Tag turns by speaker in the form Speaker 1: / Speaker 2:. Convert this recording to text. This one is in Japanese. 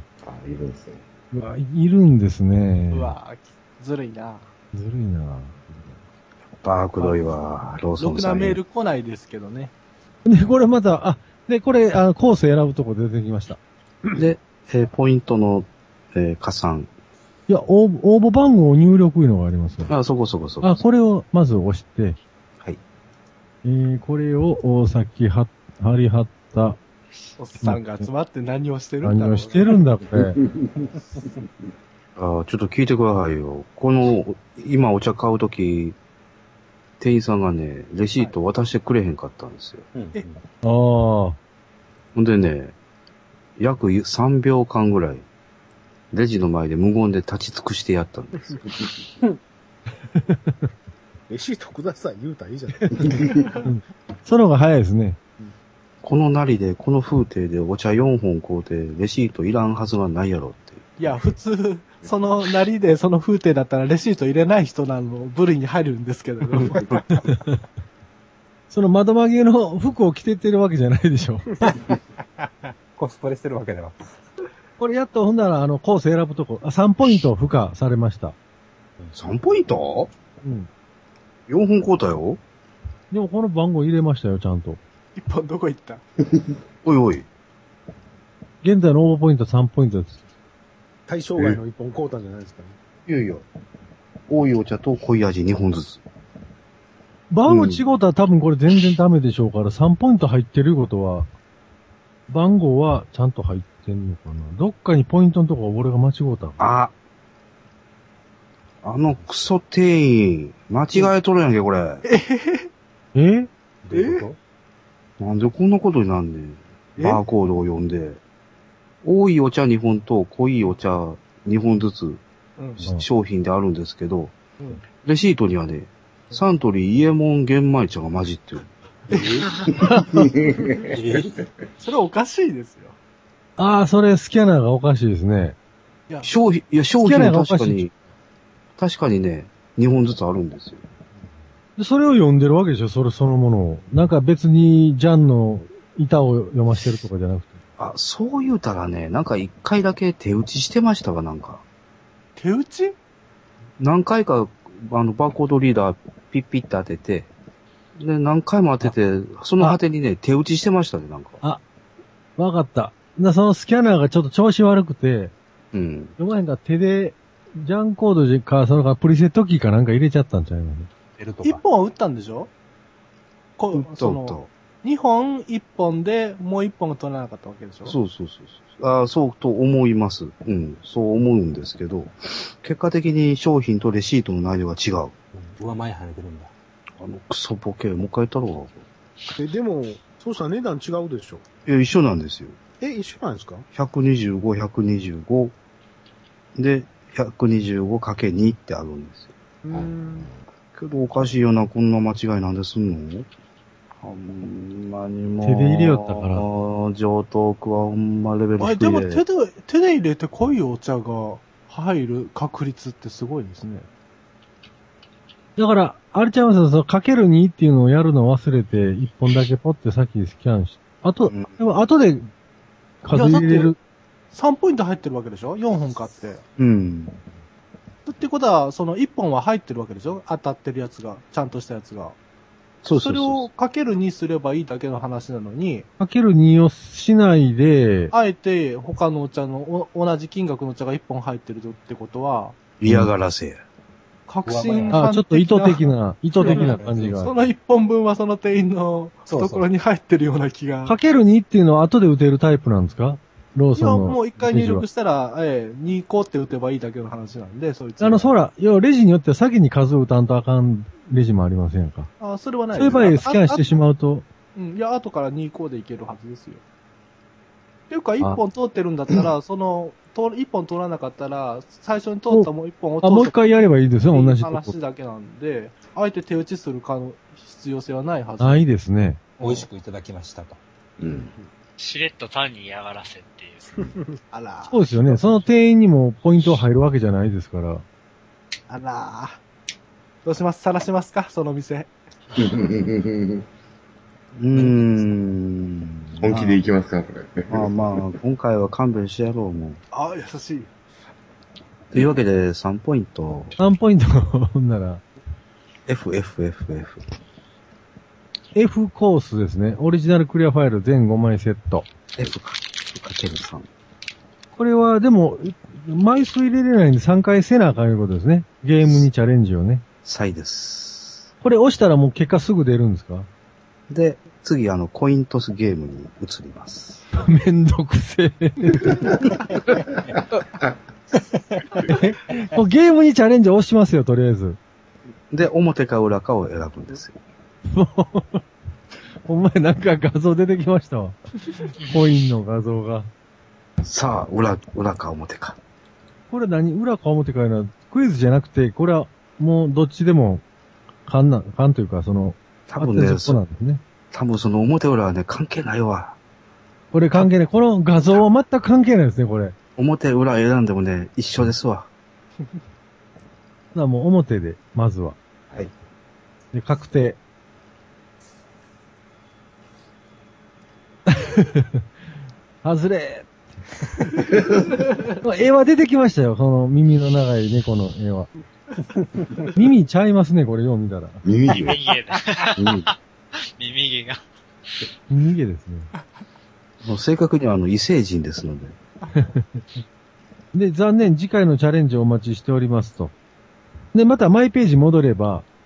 Speaker 1: あ、いるんですね。
Speaker 2: うわいるんですね。
Speaker 3: うわぁ、 ずるいな。
Speaker 2: ずるいな。
Speaker 4: バークドイは、ローソ
Speaker 3: ろ
Speaker 4: ン
Speaker 3: く
Speaker 4: さ
Speaker 3: なんメー
Speaker 4: へ。
Speaker 3: ル来ないですけどね。
Speaker 2: で、これまた、あ、で、これ、あコース選ぶとこ出てきました。
Speaker 4: で、えーポイントの、えー加算。
Speaker 2: いや、応募応募番号を入力いうのがありますよ。
Speaker 4: あ、そこそこそこ。
Speaker 2: あ、これをまず押して、
Speaker 4: はい。
Speaker 2: えー、これを、おさっきは、貼り貼った、
Speaker 3: おっさんが集まって何をしてるんだろう
Speaker 2: 何
Speaker 3: な。
Speaker 2: をしてるんだ、これ。
Speaker 4: あーちょっと聞いてくださいよ。この、今お茶買うとき、店員さんがね、レシート渡してくれへんかったんですよ。
Speaker 2: ああ。
Speaker 4: ほんでね、約3秒間ぐらい、レジの前で無言で立ち尽くしてやったんですよ。
Speaker 5: ます。レシートください言うたらいいじゃん。
Speaker 2: その方が早いですね。
Speaker 4: このなりで、この風景でお茶4本買うて、レシートいらんはずがないやろって。
Speaker 3: いや、普通、そのなりでその風景だったらレシート入れない人なの部類に入るんですけれども。
Speaker 2: その窓曲げの服を着てってるわけじゃないでしょ。
Speaker 6: コスプレしてるわけでは。
Speaker 2: これやっと、ほんなら、あの、コース選ぶとこ、あ3ポイント付加されました。
Speaker 4: 3ポイント
Speaker 2: うん。
Speaker 4: ?4 本交代よ
Speaker 2: でもこの番号入れましたよ、ちゃんと。
Speaker 3: 一本どこ行った
Speaker 4: おいおい。
Speaker 2: 現在の応募ポイント3ポイントです。
Speaker 5: 対象外の一本買うたんじゃないですかね。
Speaker 4: いやいや。多いお茶と濃い味2本ずつ。
Speaker 2: 番号違うたら多分これ全然ダメでしょうから、3ポイント入ってることは、番号はちゃんと入ってんのかな。どっかにポイントのとこ俺が間違うた。
Speaker 4: あ。あのクソ店員、間違えとるやんけ、これ。
Speaker 2: え
Speaker 5: どういうこ
Speaker 4: なんでこんなことになんねん。
Speaker 3: え
Speaker 4: バーコードを読んで、多いお茶2本と濃いお茶2本ずつ
Speaker 3: うん。
Speaker 2: うん
Speaker 4: 商品であるんですけど、
Speaker 3: うん
Speaker 4: レシートにはね、サントリーイエモン玄米茶が混じってる。
Speaker 3: それおかしいですよ。
Speaker 2: ああ、それスキャナーがおかしいですね。
Speaker 4: 商品、いや、商品
Speaker 2: 好きなの
Speaker 4: は
Speaker 2: が
Speaker 4: 確
Speaker 2: おか
Speaker 4: か
Speaker 2: しい
Speaker 4: に、確かにね、2本ずつあるんですよ。
Speaker 2: で、それを読んでるわけでしょ、それそのものを。なんか別に、ジャンの板を読ましてるとかじゃなくて。
Speaker 4: あ、そう言うたらね、なんか一回だけ手打ちしてましたわ、なんか。
Speaker 3: 手打ち
Speaker 4: 何回か、あの、バーコードリーダーピッピッて当てて、で、何回も当てて、その果てにね、手打ちしてましたね、なんか。
Speaker 2: わかった。な、そのスキャナーがちょっと調子悪くて、
Speaker 4: うん。
Speaker 2: 読まへんから手で、ジャンコードか、そのか、プリセットキーかなんか入れちゃったんちゃいます
Speaker 6: 出ると
Speaker 3: 一
Speaker 6: か。
Speaker 3: 本は打ったんでしょこ
Speaker 4: 打った
Speaker 3: そ
Speaker 4: 打った。
Speaker 3: の、二本一本でもう一本が取らなかったわけでしょう。
Speaker 4: そうそうそうそう。ああ、そうと思います。うん。そう思うんですけど、結果的に商品とレシートの内容が違う。
Speaker 6: 上前跳ねてるんだ。
Speaker 4: あの、クソボケ、もう一回言ったろ
Speaker 5: とえ、でも、そうしたら値段違うでしょ。
Speaker 4: う。いや、一緒なんですよ。
Speaker 5: え、一緒なんですか
Speaker 4: 125、125。で、125×2 ってあるんですよ。
Speaker 5: うーん。
Speaker 4: けどおかしいよな、こんな間違いなんですんのほんまにもう。
Speaker 2: 手で入れよったか
Speaker 4: ら。
Speaker 2: ら
Speaker 4: 上等区はほんまレベル低
Speaker 3: あ
Speaker 4: い
Speaker 3: でも手で、手で入れて濃いお茶が入る確率ってすごいですね。
Speaker 2: だから、あれちゃいますよ、そのかける2っていうのをやるのを忘れて、一本だけポッてさっきスキャンし、あと、
Speaker 4: うん
Speaker 2: でも後で数入れる。
Speaker 3: 3ポイント入ってるわけでしょ ?4 本買って。
Speaker 4: うん。
Speaker 3: ってことは、その1本は入ってるわけでしょ当たってるやつが、ちゃんとしたやつが。
Speaker 4: そう
Speaker 3: そ
Speaker 4: そう
Speaker 3: れ
Speaker 4: そう
Speaker 3: を。かける2すればいいだけの話なのに、
Speaker 2: かける2をしないで、
Speaker 3: あえて他のお茶のお同じ金額のお茶が1本入ってるってことは、
Speaker 4: 嫌がらせや。
Speaker 3: 確信
Speaker 2: あ
Speaker 3: 犯
Speaker 2: ちょっと意図的
Speaker 3: な。
Speaker 2: な、意図的な感じ
Speaker 3: その
Speaker 2: が。
Speaker 3: 1本分はその店員の
Speaker 6: そうそう
Speaker 3: 懐に入ってるような気が。
Speaker 2: かける2っていうのは後で打てるタイプなんですかロー
Speaker 3: いや、
Speaker 2: ソンの。
Speaker 3: もう一回入力
Speaker 2: し
Speaker 3: したら、ええ、2個って打てばいいだけの話なんで、そいつ。
Speaker 2: あの、そら、要はレジによっては先に数を打たんとあかんレジもありませんか。
Speaker 3: あ、それはない
Speaker 2: そういえばスキャンして
Speaker 3: ま
Speaker 2: しまう
Speaker 3: う。
Speaker 2: と、
Speaker 3: うん、いや、後から2個でいけるはずですよ。っていうか、1本通ってるんだったら、その、通1本通らなかったら、最初に通ったもう1本を通
Speaker 2: あ、もう一回やればいいですよ、同じとこ
Speaker 3: 話。だけなんで、あえて手打ちする可能必要性はないはず。
Speaker 2: ないですね。
Speaker 6: 美味しくいただきましたと。
Speaker 1: うん。
Speaker 7: しれっと単に嫌がらせっていう。
Speaker 3: あら、
Speaker 2: そうですよね。その店員にもポイント入るわけじゃないですから。
Speaker 3: あら。どうします晒しますかその店。
Speaker 4: うーん。
Speaker 1: 本気でいきますか、これ。
Speaker 4: まあまあ、今回は勘弁してやろう、もう。
Speaker 3: あ、優しい。
Speaker 4: というわけで、3ポイント。
Speaker 2: 3ポイントほんなら、
Speaker 4: F、F、F、F。
Speaker 2: F コースですね。オリジナルクリアファイル全5枚セット。
Speaker 4: F か。かける3。
Speaker 2: これは、でも、枚数入れれないんで3回せなあかんいうことですね。ゲームにチャレンジをね。
Speaker 4: 歳です。
Speaker 2: これ押したらもう結果すぐ出るんですか
Speaker 4: で、次、あの、コイントスゲームに移ります。
Speaker 2: めんどくせえ。 もうゲームにチャレンジ押しますよ、とりあえず。
Speaker 4: で、表か裏かを選ぶんですよ。
Speaker 2: お前なんか画像出てきましたわ。コインの画像が。
Speaker 4: さあ、裏、裏か表か。
Speaker 2: これ何裏か表かいうのは、クイズじゃなくて、これはもうどっちでも、勘な、勘というか、その、
Speaker 4: 多分ね、
Speaker 2: そうな
Speaker 4: そ
Speaker 2: んですね。
Speaker 4: 多分その表裏はね、関係ないわ。
Speaker 2: これ関係ない。この画像は全く関係ないですね、これ。
Speaker 4: 表裏選んでもね、一緒ですわ。
Speaker 2: なもう表で、まずは。
Speaker 4: はい。
Speaker 2: で、確定。 外れ まあ絵は出てきましたよ、その耳の長い猫の 絵は。耳ちゃいますね、これよう見たら。
Speaker 1: 耳毛。
Speaker 7: 耳毛だ。
Speaker 1: 耳毛
Speaker 7: 耳毛が。
Speaker 2: 耳毛ですね。
Speaker 4: もう正確にはあの異星人ですので。
Speaker 2: で、残念、次回のチャレンジをお待ちしておりますと。で、またマイページ戻れば、